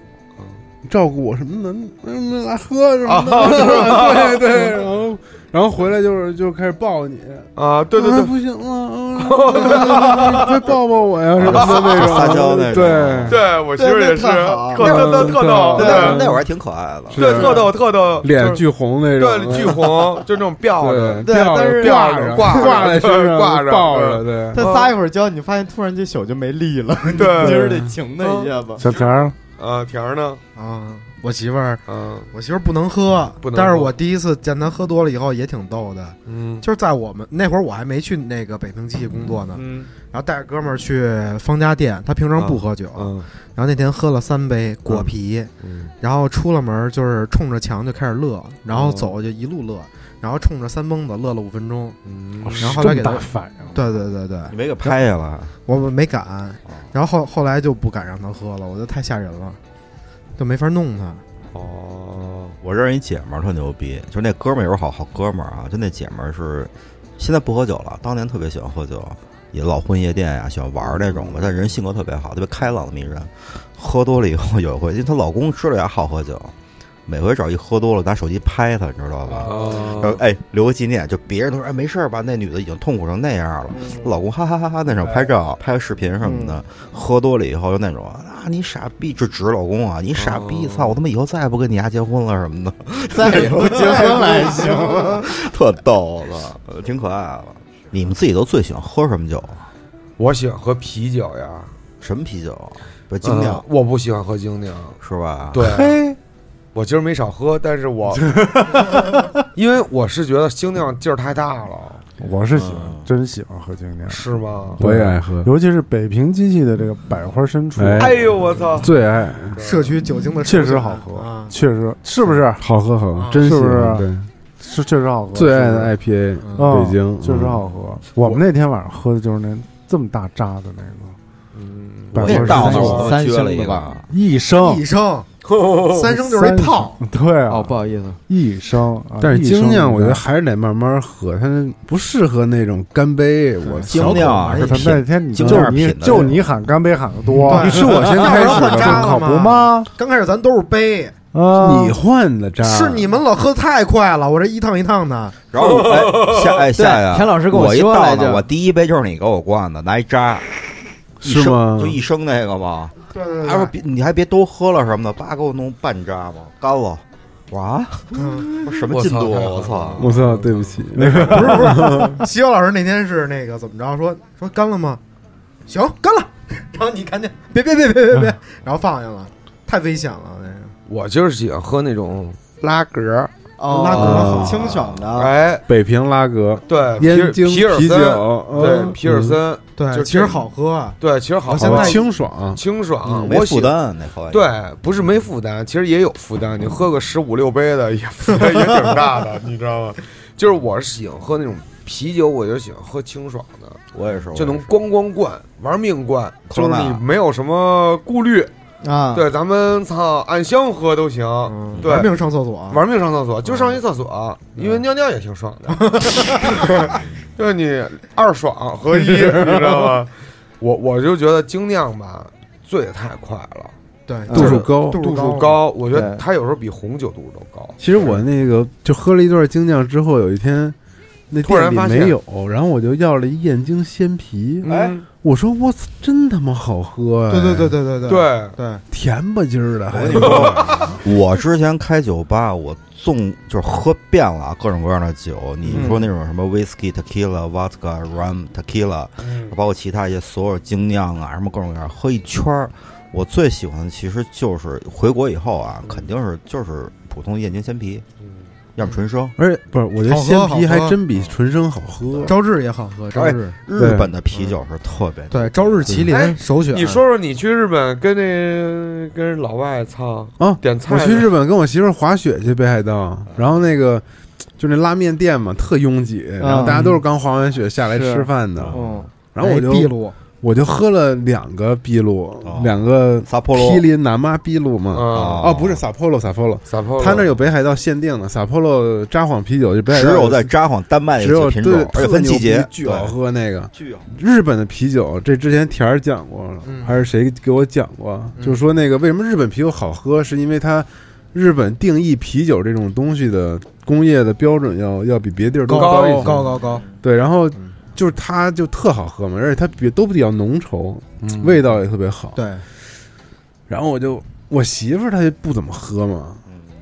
你照顾我什么的，嗯，那来喝什啊么的，对对，然后然后回来就是就开始抱你，啊，对对啊对，不行了，啊 快抱抱我呀什么的那种，撒娇那种对，对我媳妇儿也是，对那特好特特特特逗，对啊那对那会儿还挺可爱的。是对特逗特逗，脸就是巨红那种，啊对巨 红，就那种吊着对，，吊但着是挂着挂着挂在身对上，挂着抱对着，对。他撒一会儿娇，你发现突然这手就没力了，对 今儿得停他一下子。小田儿啊，甜儿呢，啊，我媳妇儿，嗯我媳妇儿不能喝，不能喝但是我第一次见她喝多了以后也挺逗的，嗯就是在我们那会儿我还没去那个北平机器工作呢，嗯然后带着哥们儿去方家店，他平常不喝酒，嗯然后那天喝了三杯果啤，嗯然后出了门儿就是冲着墙就开始乐，然后哦走就一路乐，然后冲着三蹦子乐了五分钟，嗯然后后来给哦这么他大，反应，对对对对，你没给拍下来，哦我们没敢，然后后后来就不敢让他喝了，我觉得太吓人了，就没法弄他。哦，我认识一姐们儿特牛逼，就是那哥们儿有时候好好哥们儿啊，就那姐们儿是现在不喝酒了，当年特别喜欢喝酒，也老混夜店呀、喜欢玩儿那种的，但人性格特别好，特别开朗的迷人。喝多了以后有一回，因为她老公知道她好喝酒，每回只要一喝多了，拿手机拍她，你知道吧？然后哦，哎，留个纪念，就别人都说哎没事儿吧，那女的已经痛苦成那样了，老公哈哈哈哈那种拍照、拍个视频什么的，喝多了以后就那种啊你傻逼，就指老公啊，你傻逼，哦操我他妈以后再也不跟你丫结婚了什么的，再也不结婚了 还行，特逗了，挺可爱了。你们自己都最喜欢喝什么酒？啊我喜欢喝啤酒呀，什么啤酒？啊不是精酿嗯我不喜欢喝精酿，是吧？，对，啊 我今儿没少喝，但 是我因为我是觉得精酿劲儿太大了，我是喜欢嗯，真喜欢喝精酿，是吗？我也爱喝，尤其是北平机器的这个百花深处，哎哎呦我操！最爱嗯摄取酒精的嗯确实手好感喝啊，，确实是不是？好喝好啊喝，真是喜不是欢对是确实好喝，最爱啊是不是的 IPA，嗯北京确实好喝。我们那天晚上喝的就是那这么大扎的那个嗯，百我花深那处，到那我三撅了星一的个啊吧，一升 一升哦三升就是一泡，对啊哦，，不好意思，一升。啊但是一升精酿一我觉得扎还是得慢慢喝，它不适合那种干杯。嗯我精酿啊是他那品，天你精就酿你品的就那你喊干杯喊的多，对是 我先开要始不的，然换渣可了不吗？吗？刚开始咱都是杯，啊，你换的渣是你们老喝太快了，我这一趟一趟的，然 后我哎夏哎对夏呀，田老师跟我我一说到来那，着我第一杯就是你给我灌的，拿一扎，一是升吗就一升那个吧。对对他说别，你还别多喝了什么的，叭给我弄半扎吧，干了。哇，嗯我什么进度啊？我我操操！我操，对不起，那不是不是，西游老师那天是那个怎么着说说干了吗？行，干了。然后你赶紧别别别别别别，然后放下了，太危险了那个。我就是喜欢喝那种拉格儿，哦拉格好清爽的，哎，北平拉格、对，皮啊燕尔京皮尔啤酒森，，对，嗯皮尔，森，对，就其实好喝啊，对，其实好嗯 现喝好在，清爽，清爽，嗯没我喜负。担啊那喝完。对，不是没负担，其实也有负担。你喝个十五六杯的也负担也挺大的，你知道吗？就是我是喜欢喝那种啤酒，我就喜欢喝清爽的，我也是，就我能也是咣咣灌，玩命灌，克就罗是纳你没有什么顾虑。啊，对，咱们操按箱喝都行，嗯对玩命上厕所，啊玩命上厕所就上一厕所，因为尿尿也挺爽的， 就是你二爽合一，你知道吗？我我就觉得精酿吧醉得太快了，对度数高。嗯度度数高，高，我觉得对它有时候比红酒度数都高。其实我那个就喝了一段精酿之后，有一天那突然店里发现没有，然后我就要了一燕京鲜啤，哎，我说我操，真他妈好喝啊！嗯对对哎对，对对对对，对，甜吧唧儿的，还我跟你说，我之前开酒吧，我纵就是喝遍 了啊各种各样的酒。你说那种什么 whiskey、tequila、vodka、rum、tequila，包嗯括其他一些所有精酿啊，什么各种各样，喝一圈儿。我最喜欢的其实就是回国以后啊，肯定是就是普通燕京鲜啤，嗯要么纯生。而且不是，我觉得好喝鲜好啤还喝真比纯生好喝。哎朝日也好喝，朝日日本的啤酒是特别对朝日麒哎麟首选。你说说你去日本跟那跟老外操啊点菜我呢，去日本跟我媳妇儿滑雪去北海嗯道，然后那个就那拉面店嘛，特拥挤，然后大家都是刚滑完雪下来是吃饭的，嗯，然后我哎秘就鲁我就喝了两个秘鲁哦，两个撒泼毗罗邻南妈秘鲁嘛。啊，哦，不是撒泼罗，撒泼罗，撒泡他那有北海道限定的撒泼罗札幌啤酒，就北海只道有在札幌丹麦只那个有品种对，，而且特分牛季逼节，巨好喝那个。巨好。日本的啤酒，这之前田儿讲过了，嗯还是谁给我讲过？嗯就是说那个为什么日本啤酒好喝，是因为它日本定义啤酒这种东西的工业的标准要要比别地儿都高一些。高嗯高高，对，然后就是它就特好喝嘛，而且它比都比较浓稠，味道也特别好。嗯对，然后我就我媳妇儿她就不怎么喝嘛，嗯